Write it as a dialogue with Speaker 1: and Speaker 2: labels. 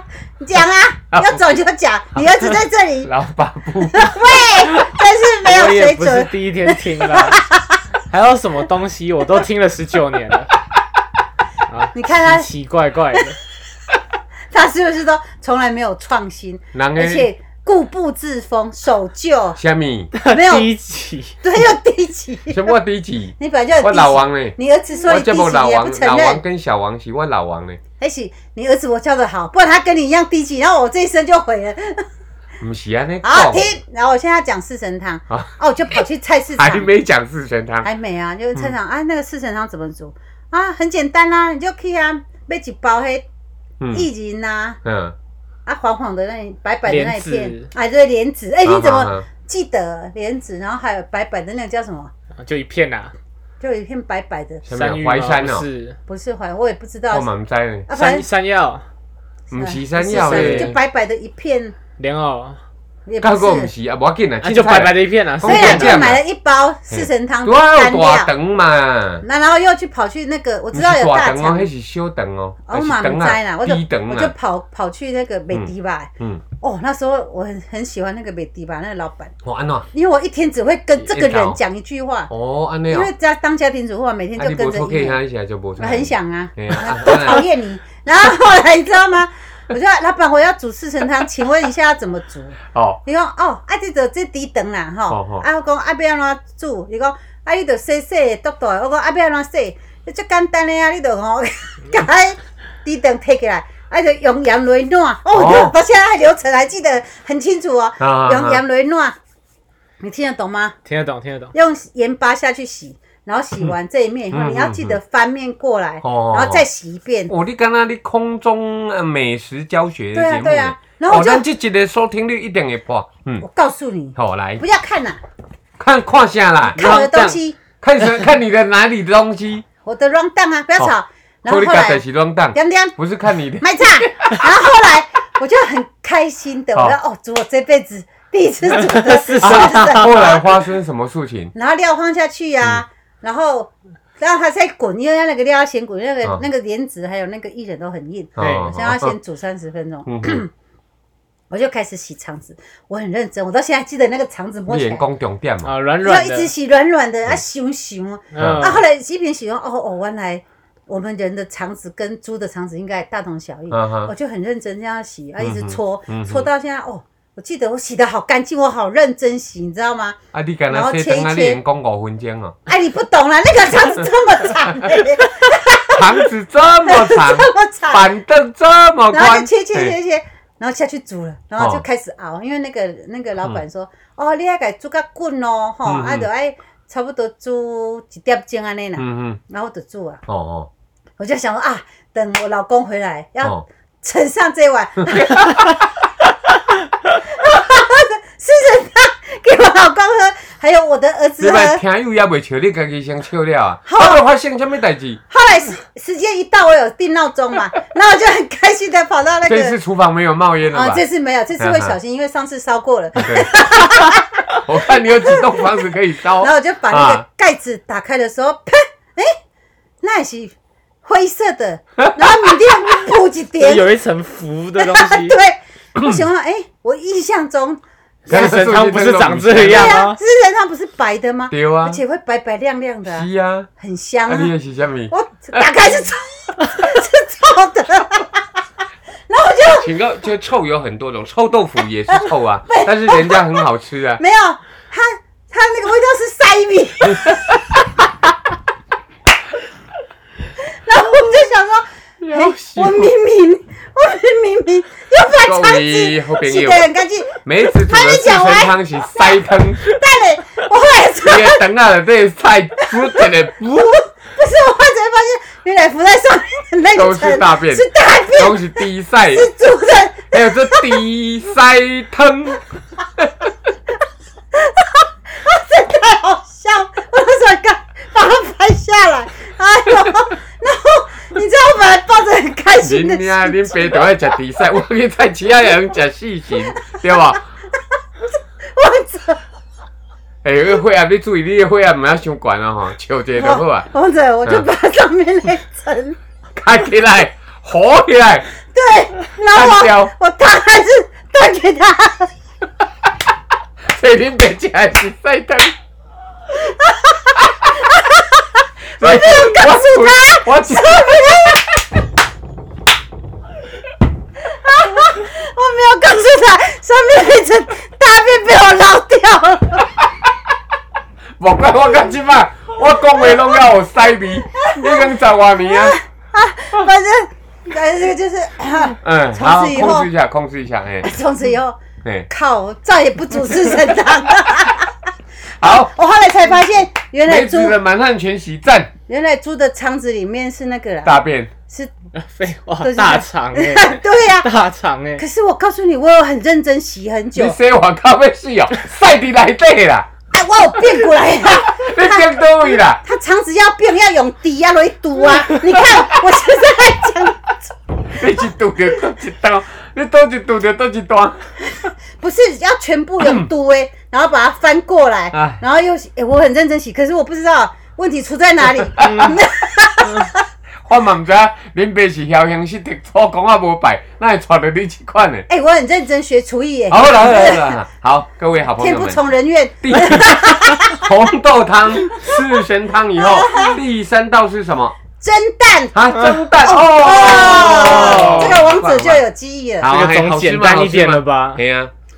Speaker 1: 你 讲啊，要走就讲，你儿子在 这里，
Speaker 2: 老把布，
Speaker 1: 但是没有
Speaker 3: 我也
Speaker 1: 水
Speaker 3: 不是
Speaker 1: 准。
Speaker 3: 第一天听 啦，还有什么东西我都听了十九年 了。啊，
Speaker 1: 你看他
Speaker 3: 奇奇怪怪的，
Speaker 1: 他是不是都从来没有创 新，
Speaker 2: 人
Speaker 1: 而
Speaker 2: 诶，
Speaker 1: 且固步自封、守 旧，
Speaker 2: 虾米？
Speaker 1: 没有
Speaker 3: 第一集
Speaker 1: 对，又 低级。
Speaker 2: 什么我第几？
Speaker 1: 你 本来就
Speaker 2: 我
Speaker 1: 很低
Speaker 2: 老
Speaker 1: 级，
Speaker 2: 王嘞，
Speaker 1: 你儿子说
Speaker 2: 我
Speaker 1: 你低
Speaker 2: 这
Speaker 1: 级，
Speaker 2: 么老
Speaker 1: 你也
Speaker 2: 王
Speaker 1: 不，承
Speaker 2: 老王
Speaker 1: 认。啊
Speaker 2: 跟小王是我老王嘞，
Speaker 1: 而且你儿子我教的好，不然他跟你一样低级，然后我这一生就毁了。
Speaker 2: 不是安尼讲。
Speaker 1: 好听，然后我现在要讲四神汤，
Speaker 2: 哦好
Speaker 1: 哦，我就跑去菜市场
Speaker 2: 还。没讲四神汤，
Speaker 1: 还没啊，
Speaker 2: 嗯
Speaker 1: 就是菜场、啊，那个四神汤怎么煮啊？很简单啦、你就去啊，买一包黑
Speaker 2: 嗯
Speaker 1: 薏仁呐，
Speaker 2: 嗯，
Speaker 1: 啊黄黄的那里白白的那一
Speaker 3: 莲
Speaker 1: 片
Speaker 3: 子，
Speaker 1: 啊对莲子，哎、
Speaker 2: 啊
Speaker 1: 你怎
Speaker 2: 啊
Speaker 1: 么
Speaker 2: 啊
Speaker 1: 记得莲子？然后还有白白的那个叫什么？
Speaker 3: 啊就一片呐，
Speaker 1: 就有一片白白的，
Speaker 2: 什么
Speaker 3: 芋
Speaker 2: 淮
Speaker 3: 吗？
Speaker 2: 山
Speaker 3: 不
Speaker 2: 哦，
Speaker 3: 是
Speaker 1: 不是黄，我也不知道
Speaker 2: 我。哦嘛唔知呢，
Speaker 1: 啊，
Speaker 3: 山
Speaker 1: 反
Speaker 3: 山药、
Speaker 1: 正
Speaker 2: 唔是啊山药
Speaker 1: 不是
Speaker 2: 嘞
Speaker 1: 山就白白的一片，
Speaker 3: 莲藕，
Speaker 1: 也
Speaker 2: 刚
Speaker 1: 不
Speaker 2: 讲唔
Speaker 1: 是。
Speaker 2: 是啊，无要紧啊，
Speaker 3: 啊啊就白白
Speaker 2: 的，
Speaker 3: 的一片啊，
Speaker 1: 所以
Speaker 2: 啊
Speaker 1: 啊，
Speaker 2: 这
Speaker 1: 就
Speaker 2: 样啊
Speaker 1: 买了一包四神汤
Speaker 2: 我
Speaker 1: 干
Speaker 2: 有大
Speaker 1: 掉，
Speaker 2: 肠嘛，
Speaker 1: 那然后又去跑去那个，我
Speaker 2: 不
Speaker 1: 知
Speaker 2: 是
Speaker 1: 道有
Speaker 2: 大
Speaker 1: 大
Speaker 2: 肠哦，
Speaker 1: 肠
Speaker 2: 那，是小肠哦，
Speaker 1: 哦我
Speaker 2: 还
Speaker 1: 嘛
Speaker 2: 是肠
Speaker 1: 唔知啦，
Speaker 2: 啊，
Speaker 1: 我就
Speaker 2: 低肠
Speaker 1: 我就
Speaker 2: 啊，
Speaker 1: 跑跑去那个美迪吧。
Speaker 2: 嗯，
Speaker 1: 哦，那时候我很很喜欢那个美迪吧，那个老板，
Speaker 2: 我哦安怎？
Speaker 1: 因为我一天只会跟这个人讲一句话，
Speaker 2: 哦，安尼
Speaker 1: 因
Speaker 2: 哦
Speaker 1: 为，家当家庭主妇啊，每天
Speaker 2: 啊
Speaker 1: 就
Speaker 2: 你
Speaker 1: 跟
Speaker 2: 无
Speaker 1: 着
Speaker 2: 出去
Speaker 1: 一人，
Speaker 2: 遐下就无出去，
Speaker 1: 我很想啊，
Speaker 2: 嘿啊，
Speaker 1: 多
Speaker 2: 啊
Speaker 1: 讨厌你。然后 后来你知道吗？我说老板，我要煮四神汤，请问一下要怎么煮？
Speaker 2: 哦，
Speaker 1: 你讲哦，啊，这就这低等啦，
Speaker 2: 好
Speaker 1: 吼
Speaker 2: 好。
Speaker 1: 啊，我讲啊，要安怎煮？你讲啊，你就洗洗，剁剁。我讲啊，要安怎洗？你最简单诶啊，你就吼， 甲迄低等摕起来，啊，就用盐来烂。哦，
Speaker 2: 哦
Speaker 1: 哟，到现在流程还记得很清楚哦。
Speaker 2: 啊啊
Speaker 1: 用
Speaker 2: 啊
Speaker 1: 盐来烂，你听得懂吗？
Speaker 3: 听得懂，听得懂。
Speaker 1: 用盐巴下去洗，然后洗完这一面以后，
Speaker 2: 嗯
Speaker 1: 你要记得翻面过来，
Speaker 2: 哦
Speaker 1: 然后再洗一遍。
Speaker 2: 哦，你刚刚你空中呃美食教学的
Speaker 1: 对啊
Speaker 2: 节目
Speaker 1: 对
Speaker 2: 呢
Speaker 1: 啊，然后
Speaker 2: 哦
Speaker 1: 我就
Speaker 2: 咱这一个收听率一定会破，嗯
Speaker 1: 我，告诉你，
Speaker 2: 好来
Speaker 1: 不要看啦，
Speaker 2: 看看下啦，
Speaker 1: 看我的
Speaker 2: 这样
Speaker 1: 东西，
Speaker 2: 看 什看你的哪里的东西，
Speaker 1: 我的 round down 啊，不要
Speaker 2: 哦
Speaker 1: 吵。然后
Speaker 2: 你
Speaker 1: 后
Speaker 2: 搞
Speaker 1: 来
Speaker 2: 的。是乱蛋，
Speaker 1: 点点
Speaker 2: 不是看 你的，
Speaker 1: 卖菜，然后后来我就很开心的，
Speaker 2: 好
Speaker 1: 我说哦，煮我这辈子第一次煮 的是什
Speaker 2: 啊 嗯
Speaker 1: 么？
Speaker 2: 后来发生什么事情？
Speaker 1: 啊然后料放下去呀、然后然后它再滚，因为它那个料要先滚，那个、
Speaker 2: 嗯
Speaker 1: 那个莲子还有那个薏仁都很硬，
Speaker 2: 哦
Speaker 1: 所以要 先煮三十分钟。
Speaker 2: 嗯嗯
Speaker 1: 我就开始洗肠子，我很认真，我到现在记得那个肠子摸
Speaker 2: 你
Speaker 1: 起
Speaker 2: 眼
Speaker 1: 来，
Speaker 2: 光重点嘛，
Speaker 3: 啊，软
Speaker 1: 要
Speaker 3: 软
Speaker 1: 哦一
Speaker 3: 的，
Speaker 1: 直洗软软的，啊熊熊啊。
Speaker 2: 嗯
Speaker 1: 啊，后来一瓶洗完，哦哦，原来我们人的肠子跟猪的肠子应该大同小异，
Speaker 2: 嗯哼
Speaker 1: 我就很认真这样洗，啊，
Speaker 2: 嗯哼
Speaker 1: 一直搓
Speaker 2: 嗯哼，
Speaker 1: 搓到现在哦。我记得我洗的好干净，我好认真洗，你知道吗？
Speaker 2: 啊，你敢
Speaker 1: 然
Speaker 2: 那
Speaker 1: 后
Speaker 2: 说
Speaker 1: 切一
Speaker 2: 等啊，你
Speaker 1: 切
Speaker 2: 眼光五分钟哦，
Speaker 1: 哎，你不懂啦，那个肠子这么长、欸，
Speaker 2: 肠子这么长，
Speaker 1: 这么 长，
Speaker 2: 板凳这么
Speaker 1: 然后就
Speaker 2: 宽，哎
Speaker 1: 切切
Speaker 2: 嘿
Speaker 1: 切切，然后下去煮了，然后就
Speaker 2: 哦
Speaker 1: 开始熬，因为那个那个老板说，哦，你要给煮个滚哦，吼，
Speaker 2: 嗯嗯
Speaker 1: 啊，就爱差不多煮一点钟安尼啦，
Speaker 2: 嗯嗯，
Speaker 1: 然后我就煮啊，
Speaker 2: 哦哦，
Speaker 1: 我就想说啊，等我老公回来要
Speaker 2: 哦
Speaker 1: 盛上这碗， 是不是他给我老公喝，还有我的儿
Speaker 2: 你
Speaker 1: 子喝。
Speaker 2: 来听友也未笑，你家己先笑了啊！
Speaker 1: 好
Speaker 2: 啊，都发生什么代志？
Speaker 1: 后来时时间一到，我有定闹钟 嘛，然后我就很开心的跑到那
Speaker 2: 这次
Speaker 1: 个。
Speaker 2: 厨房没有冒烟了
Speaker 1: 啊、
Speaker 2: 吧？嗯
Speaker 1: 这次没有，这次会小心，因为上次烧过了。
Speaker 2: 对， 我看你有几栋房子可以烧
Speaker 1: 然。后我就把那个
Speaker 2: 啊
Speaker 1: 盖子打开的时候，啪，哎、那也是灰色的，然后米粒铺一
Speaker 3: 就
Speaker 1: 点，
Speaker 3: 有一层浮的 东西。
Speaker 2: 啊
Speaker 1: 对，我想说，哎、我印象中，
Speaker 3: 但是它不是长这
Speaker 1: 对
Speaker 3: 样
Speaker 1: 啊，
Speaker 3: 吗？
Speaker 1: 是人上不是白的吗？
Speaker 2: 对啊
Speaker 1: 而，且会白白亮亮的啊、
Speaker 2: 是啊，
Speaker 1: 很香
Speaker 2: 啊
Speaker 1: 啊。
Speaker 2: 你也是什么？
Speaker 1: 我打开 是臭，是臭的， 然后我就
Speaker 2: 请告，就臭有很多种，臭豆腐也是臭 啊，但是人家很好吃啊。
Speaker 1: 没有，它它那个味道是塞米。 然后我们就想 说，
Speaker 2: 要死
Speaker 1: 哎我明明我明明又把肠
Speaker 2: 各位好朋
Speaker 1: 子
Speaker 2: 友
Speaker 1: 洗得很干净，
Speaker 2: 梅子煮的四神汤是塞汤，你
Speaker 1: 但嘞，我后来才
Speaker 2: 的肠啊，这菜煮起来不
Speaker 1: 不是我后来才发现，原来浮在上面的那
Speaker 2: 都
Speaker 1: 个
Speaker 2: 是
Speaker 1: 层
Speaker 2: 大便
Speaker 1: 是大
Speaker 2: 都
Speaker 1: 便，
Speaker 2: 是低塞，
Speaker 1: 是煮的。
Speaker 2: 还有这低塞汤，
Speaker 1: 这太好笑了，我那时候刚把它拍下来，哎呦，然后你知道我本来抱着很开心的
Speaker 2: 恁呀
Speaker 1: 心
Speaker 2: 恁
Speaker 1: 情，
Speaker 2: 爸都爱食低塞，我去菜市啊也能食四神，对吧？
Speaker 1: 我走。
Speaker 2: 诶、欸，血压你注意，你的血压唔要伤悬啊吼，笑者就好啊，
Speaker 1: 王者，我就把上面那层，
Speaker 2: 开起来，火起来，
Speaker 1: 对，然后
Speaker 2: 干掉
Speaker 1: 我我汤还是端给他，
Speaker 2: 所以恁爸食的是塞汤。我没有告诉他，我只
Speaker 1: 我没有告诉他上面那层大便被我捞掉了，
Speaker 2: 莫怪我到即摆，我讲话拢要有塞味，你讲十偌年啊，
Speaker 1: 反正反正这个就是，
Speaker 2: 嗯，
Speaker 1: 从
Speaker 2: 好，
Speaker 1: 此以后
Speaker 2: 控制一下，控制一下，哎、
Speaker 1: 从此以后，
Speaker 2: 哎、
Speaker 1: 靠，我再也不煮四神汤了。
Speaker 2: 好，
Speaker 1: 我后来才发现，原来
Speaker 2: 梅
Speaker 1: 猪
Speaker 2: 子的满汉全席赞
Speaker 1: 原来猪的肠子里面是那个啦，
Speaker 2: 大便，
Speaker 1: 是，
Speaker 3: 哦废话
Speaker 1: 都，是
Speaker 3: 大肠哎，
Speaker 1: 对呀、
Speaker 3: 大肠哎
Speaker 1: 啊可，是我告诉你，我有很认真洗很久
Speaker 2: 你，洗碗到要死哦， 塞伫内底啦，
Speaker 1: 哎，我有变过来 啦。
Speaker 2: 你变倒位啦。
Speaker 1: 它肠子要变要用滴啊，来堵 啊！你看，我现在讲，
Speaker 2: 你一拄着倒一刀，你倒一拄着倒一段，
Speaker 1: 不是要全部用堵哎、然后把它翻过来
Speaker 3: 啊
Speaker 2: 哎，
Speaker 1: 然后又、哎我很认真洗，可是我不知道问题出在哪里。
Speaker 3: 嗯
Speaker 2: 我嘛毋知影恁爸是侥幸失特初讲啊无拜，哪会带着你即款的？
Speaker 1: 哎、我很认真学厨艺哎、
Speaker 3: 哦
Speaker 2: 好啦好啦好啦， 好，各位好朋
Speaker 1: 天
Speaker 2: 友
Speaker 1: 不
Speaker 2: 们，
Speaker 1: 从人愿，
Speaker 2: 第红豆汤、四神汤以后，第三道是什么？
Speaker 1: 蒸蛋
Speaker 2: 啊，蒸蛋
Speaker 1: 哦
Speaker 2: 哦，
Speaker 1: 这个王者就有记忆了。
Speaker 2: 哎好
Speaker 3: 这个总简单一点了吧？
Speaker 2: 嘿啊，